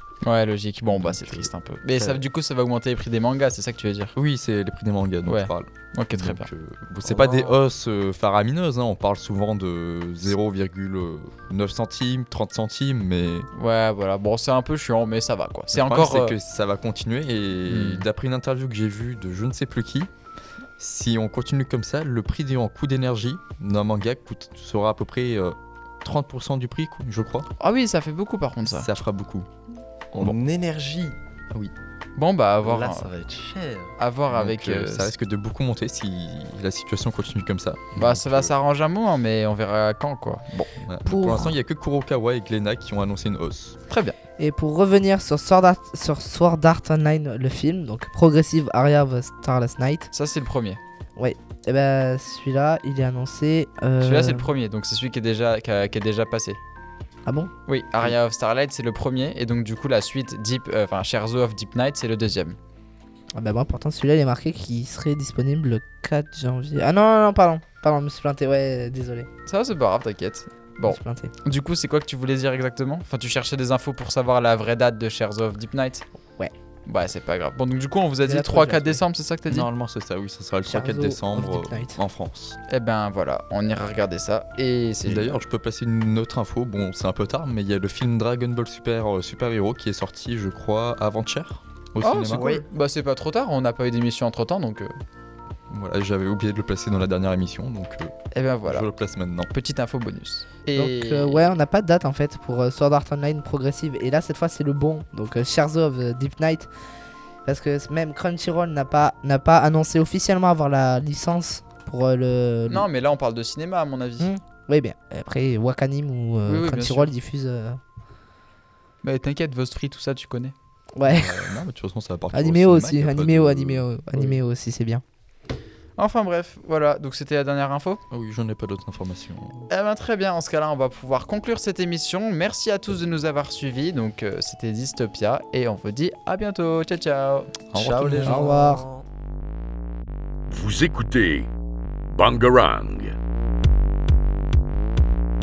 Ouais, logique. Bon, bah c'est triste un peu. Mais ça, du coup, ça va augmenter les prix des mangas, c'est ça que tu veux dire Oui, c'est les prix des mangas dont Ouais, je parle. Ok, très bien. Donc, euh, c'est pas des hausses euh, faramineuses. hein, On parle souvent de 0,9 centimes, 30 centimes, mais le Ouais, voilà. Bon, c'est un peu chiant, mais ça va quoi. C'est problème, encore. c'est euh, que ça va continuer. Et Hmm. d'après une interview que j'ai vue de je ne sais plus qui, si on continue comme ça, le prix des- en coût d'énergie d'un manga coûte- sera à peu près euh, 30% du prix, je crois. Ah oui, ça fait beaucoup par contre ça. Ça fera beaucoup. En énergie. Bon, bah à voir, Là, hein, ça va être cher. à voir Donc, avec. euh, euh, ça risque de beaucoup monter si la situation continue comme ça. Bah Donc, ça va euh, s'arranger un moment, mais on verra quand quoi. Bon, voilà. Donc, Pour- Pour l'instant, il n'y a que Kurokawa et Glena qui ont annoncé une hausse. très bien. Et pour revenir sur Sword Art, sur Sword Art Online, le film, donc Progressive Area of Starless Night, Ça c'est le premier. et ben celui-là, il est annoncé. euh, Celui-là c'est le premier, donc c'est celui qui est déjà qui a- qui est déjà passé. Ah bon Oui, Aria of Starlight c'est le premier, et donc du coup la suite Deep, euh, enfin Scherzo of Deep Night c'est le deuxième. Ah bah moi pourtant celui-là il est marqué qu'il serait disponible le 4 janvier. Ah non non non pardon, pardon, je me suis planté, ouais euh, désolé. Ça va, c'est pas grave, t'inquiète. Je Bon. me suis planté. Du coup, c'est quoi que tu voulais dire exactement Enfin, tu cherchais des infos pour savoir la vraie date de Shares of Deep Night Ouais. Bah, c'est pas grave. Bon, donc du coup, on vous a C'est dit la 3-4 première, décembre, c'est ça que t'as dit Normalement, c'est ça, oui, ça sera le 3-4 Scherzo décembre of Deep euh, Night. en France. Eh ben voilà, on ira regarder ça. Et c'est Et D'ailleurs, je peux passer une autre info. Bon, c'est un peu tard, mais il y a le film Dragon Ball Super euh, Super Hero qui est sorti, je crois, avant-hier au Oh, c'est cinéma. cool. Bah, c'est pas trop tard, on n'a pas eu d'émission entre temps, donc. euh, Voilà, j'avais oublié de le placer dans la dernière émission, donc Et euh, bien eh ben, voilà, je le place maintenant. petite info bonus. Et Donc euh, ouais, on n'a pas de date en fait pour euh, Sword Art Online progressive. Et là, cette fois, c'est le bon. Donc euh, Shards of euh, Deep Night. Parce que même Crunchyroll n'a pas, n'a pas annoncé officiellement avoir la licence pour euh, le... Non, mais là on parle de cinéma à mon avis. Hmm. Oui, bien. Après, Wakanim ou euh, Oui, oui, bien Crunchyroll diffuse... euh, Mais Bah, t'inquiète, Vostri, tout ça tu connais. Ouais. Euh, non, mais de toute façon, ça va Oh, partir. au Animeo cinéma, y aussi. a pas de- Animeo, Animeo. Animeo aussi, c'est bien. Enfin bref, voilà, donc c'était la dernière info. Ah oui, j'en ai pas d'autres informations. Eh ben très bien, en ce cas-là, on va pouvoir conclure cette émission. Merci à tous de nous avoir suivis. Donc euh, c'était Dystopia et on vous dit à bientôt. Ciao ciao. Ciao les gens. Au revoir. Vous écoutez Bangarang.